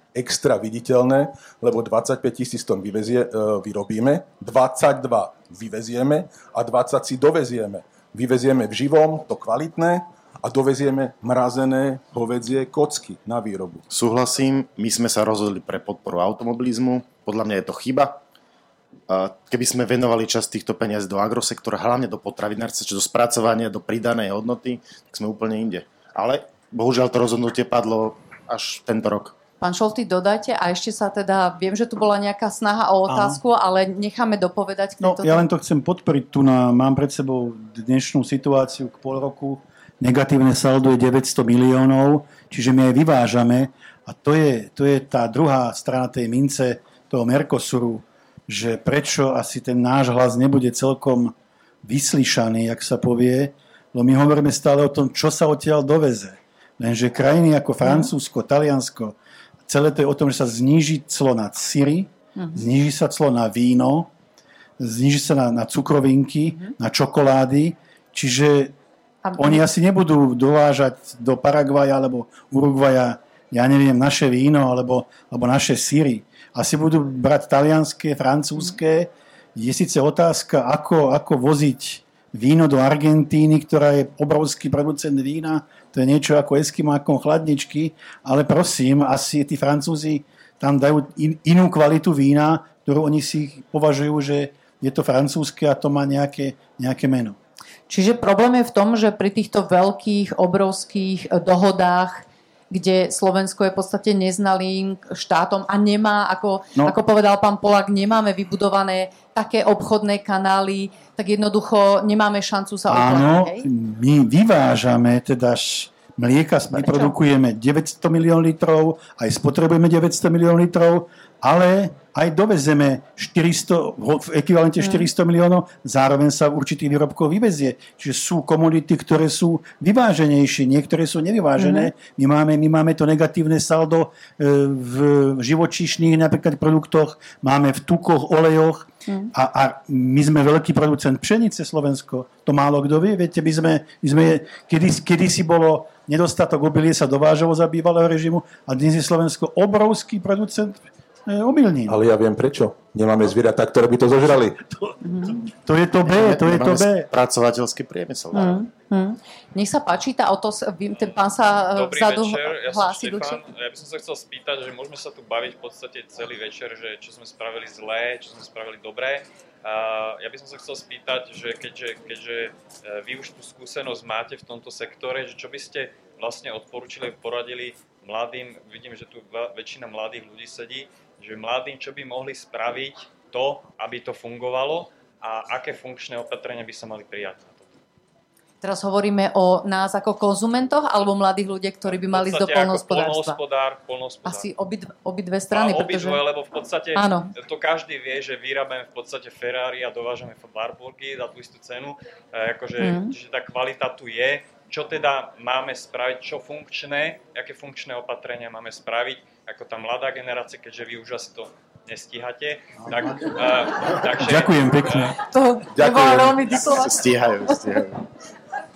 extra viditeľné, lebo 25 tisíc tón vyvezie, e, vyrobíme, 22 vyvezieme a 20 si dovezieme. Vyvezieme v živom, to kvalitné, a dovezieme mrazené hovedzie kocky na výrobu. Súhlasím, my sme sa rozhodli pre podporu automobilizmu, podľa mňa je to chyba. Keby sme venovali časť týchto peniazí do agrosektora, hlavne do potravinárstva, či do spracovania, do pridanej hodnoty, tak sme úplne inde. Ale bohužiaľ to rozhodnutie padlo až tento rok. Pán Šolty, dodajte a ešte sa teda, viem, že tu bola nejaká snaha o otázku, Aha. ale necháme dopovedať. No, ja len to chcem podporiť. Tu na, mám pred sebou dnešnú situáciu k pol roku. Negatívne saldo je 900 miliónov, čiže my aj vyvážame. A to je, to je tá druhá strana tej mince toho Mercosuru, že prečo asi ten náš hlas nebude celkom vyslyšaný, jak sa povie, lebo my hovoríme stále o tom, čo sa odtiaľ doveze. Lenže krajiny ako Francúzsko, Taliansko, Celé to je o tom, že sa zníži clo na syry, uh-huh. zníži sa clo na víno, zníži sa na, na cukrovinky, uh-huh. na čokolády, čiže Aby... oni asi nebudú dovážať do Paraguaja alebo Uruguaja, ja neviem, naše víno alebo, alebo naše syry. Asi budú brať talianské, francúzské. Uh-huh. Je síce otázka, ako, ako voziť víno do Argentíny, ktorá je obrovský producent vína, to je niečo ako eskimákom chladničky, ale prosím, asi tí Francúzi tam dajú in, inú kvalitu vína, ktorú oni si považujú, že je to francúzske a to má nejaké, nejaké meno. Čiže problém je v tom, že pri týchto veľkých, obrovských dohodách kde Slovensko je v podstate neznalým štátom a nemá, ako, no. ako povedal pán Polak, nemáme vybudované také obchodné kanály, tak jednoducho nemáme šancu sa Áno, my vyvážame teda mlieka, my produkujeme 900 milión litrov, aj spotrebujeme 900 milión litrov, ale aj dovezeme 400, v ekvivalente 400 mm. miliónov, zároveň sa určitých výrobkov vyvezie. Čiže sú komodity, ktoré sú vyváženejšie, niektoré sú nevyvážené. Mm. My, máme, my máme to negatívne saldo e, v živočíšnych napríklad produktoch, máme v tukoch, olejoch mm. a, a my sme veľký producent pšenice Slovensko. To málo kto vie. Viete, my sme, my sme kedy, kedy si bolo nedostatok obilie sa dovážalo za bývalého režimu a dnes je Slovensko obrovský producent omylnín. Ale ja viem prečo. Nemáme zvieratá, ktoré by to zožrali. To, to je to B, to je to B. Spracovateľský priemysel. Mm, mm. Nech sa páči, tá otos, ten pán sa Dobrý vzadu večer, ja hlási. Ja by som sa chcel spýtať, že môžeme sa tu baviť v podstate celý večer, že čo sme spravili zlé, čo sme spravili dobré. Uh, ja by som sa chcel spýtať, že keďže, keďže e, vy už tú skúsenosť máte v tomto sektore, že čo by ste vlastne odporúčili, poradili mladým, vidím, že tu väčšina mladých ľudí sedí, že mladým, čo by mohli spraviť to, aby to fungovalo a aké funkčné opatrenia by sa mali prijať. Teraz hovoríme o nás ako konzumentoch alebo mladých ľudí, ktorí by mali ísť do polnohospodárstva? Polnohospodár, polnohospodár. Asi obidve, obidve strany. A obidve, pretože... lebo v podstate Áno. to každý vie, že vyrábame v podstate Ferrari a dovážame Warburgy za tú istú cenu. E, akože, mm. Čiže tá kvalita tu je. Čo teda máme spraviť, čo funkčné, aké funkčné opatrenia máme spraviť, ako tá mladá generácia, keďže vy už asi to nestíhate. Tak, uh, takže, Ďakujem pekne. To nebola veľmi. Stíhajú, stíhajú.